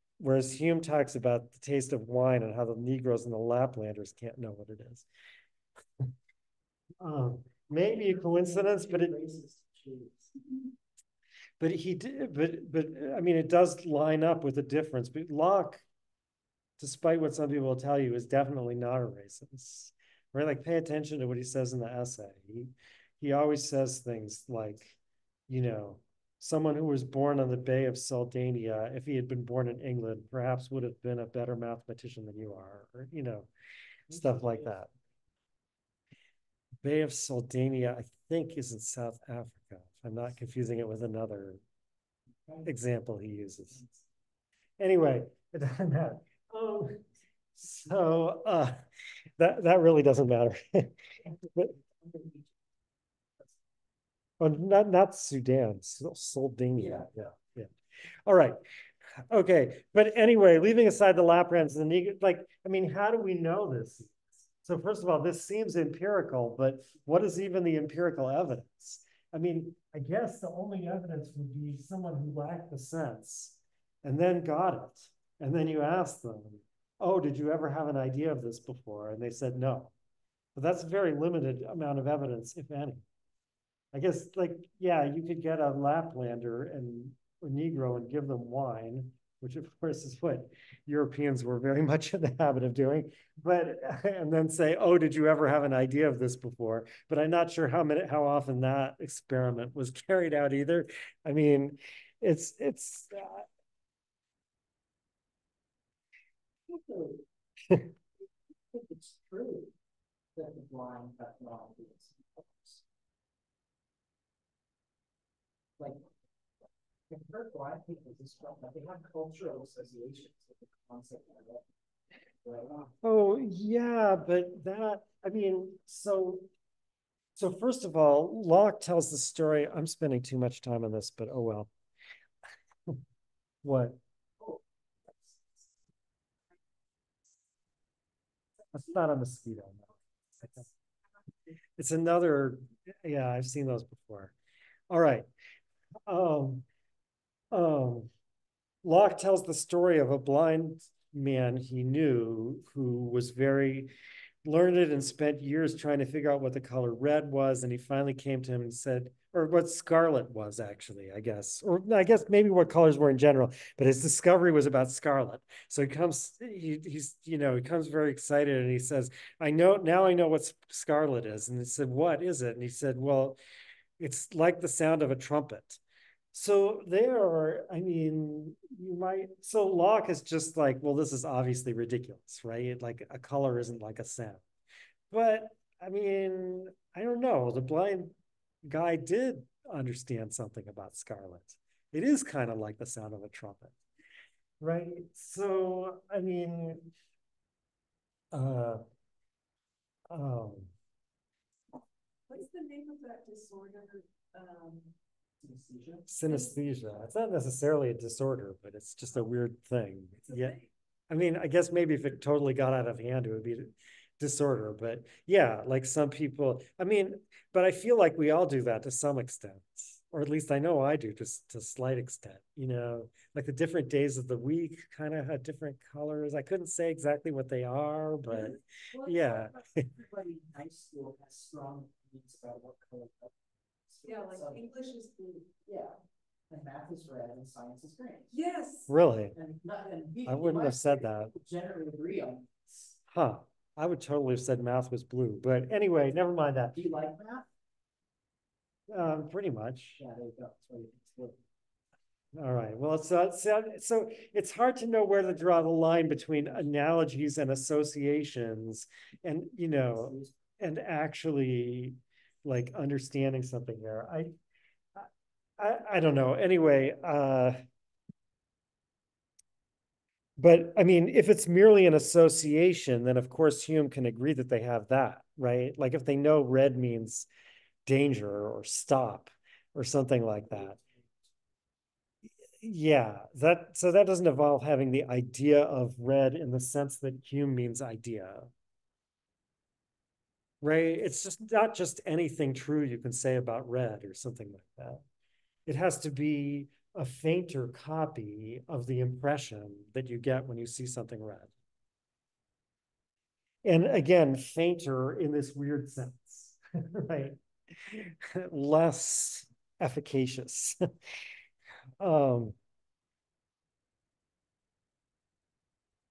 Whereas Hume talks about the taste of wine and how the Negroes and the Laplanders can't know what it is. um, maybe a coincidence, but it, but he did, but, but, I mean, it does line up with the difference, but Locke, despite what some people will tell you, is definitely not a racist, right? Like, pay attention to what he says in the essay. He, he always says things like, you know, someone who was born on the Bay of Sardinia, if he had been born in England, perhaps would have been a better mathematician than you are, or, you know, stuff like that. Bay of Sardinia, I think, is in South Africa. If I'm not confusing it with another example he uses. Anyway, it doesn't matter. Um, so uh, that that really doesn't matter. but, oh, not not Sudan, Sardinia. Yeah, yeah. All right. Okay, but anyway, leaving aside the Laplands and the like, I mean, how do we know this? So first of all, this seems empirical, but what is even the empirical evidence? I mean, I guess the only evidence would be someone who lacked the sense and then got it. And then you ask them, oh, did you ever have an idea of this before? And they said no. But that's a very limited amount of evidence, if any. I guess, like, yeah, you could get a Laplander and a Negro and give them wine, which of course is what Europeans were very much in the habit of doing. But and then say, "Oh, did you ever have an idea of this before?" But I'm not sure how many how often that experiment was carried out either. I mean, it's it's. Uh... it's true that the blind have no ideas. Like compared blind people describe that they have cultural associations with the concept of it. Right? Oh yeah, but that I mean, so so first of all, Locke tells the story. I'm spending too much time on this, but oh well. what? That's not a mosquito. No. It's another. Yeah, I've seen those before. All right. Um, um, Locke tells the story of a blind man he knew who was very learned it and spent years trying to figure out what the color red was. And he finally came to him and said, or what scarlet was actually, I guess, or I guess maybe what colors were in general, but his discovery was about scarlet. So he comes, he, he's, you know, he comes very excited and he says, I know, now I know what scarlet is. And he said, what is it? And he said, well, it's like the sound of a trumpet. So there, I mean, you might, so Locke is just like, well, this is obviously ridiculous, right? Like a color isn't like a sound. But I mean, I don't know. The blind guy did understand something about scarlet. It is kind of like the sound of a trumpet, right? So, I mean, uh, um, What's the name of that disorder? Um, Synesthesia. Synesthesia. It's not necessarily a disorder, but it's just a weird thing. Yeah. I mean, I guess maybe if it totally got out of hand, it would be disorder. But yeah, like some people, I mean, but I feel like we all do that to some extent, or at least I know I do to, to slight extent, you know, like the different days of the week kind of have different colors. I couldn't say exactly what they are, but Well, yeah. Everybody in high school has strong opinions about what color. Yeah, like So, English is blue. yeah, and math is red and science is green. Yes. really, And, not- and we- I wouldn't have said people that. Generally agree on this. huh? I would totally have said math was blue, but anyway, never mind that. Do you like math? Um, pretty much. Yeah, there you go. That's why you think it's. All right. Well, so, so, so it's hard to know where to draw the line between analogies and associations and, you know, and actually like understanding something there. I, I, I don't know, anyway, uh. But I mean, if it's merely an association, then of course Hume can agree that they have that, right? Like if they know red means danger or stop or something like that. Yeah, that, so that doesn't involve having the idea of red in the sense that Hume means idea. Right? It's just not just anything true you can say about red or something like that. It has to be a fainter copy of the impression that you get when you see something red. And again, fainter in this weird sense, right? Less efficacious. um,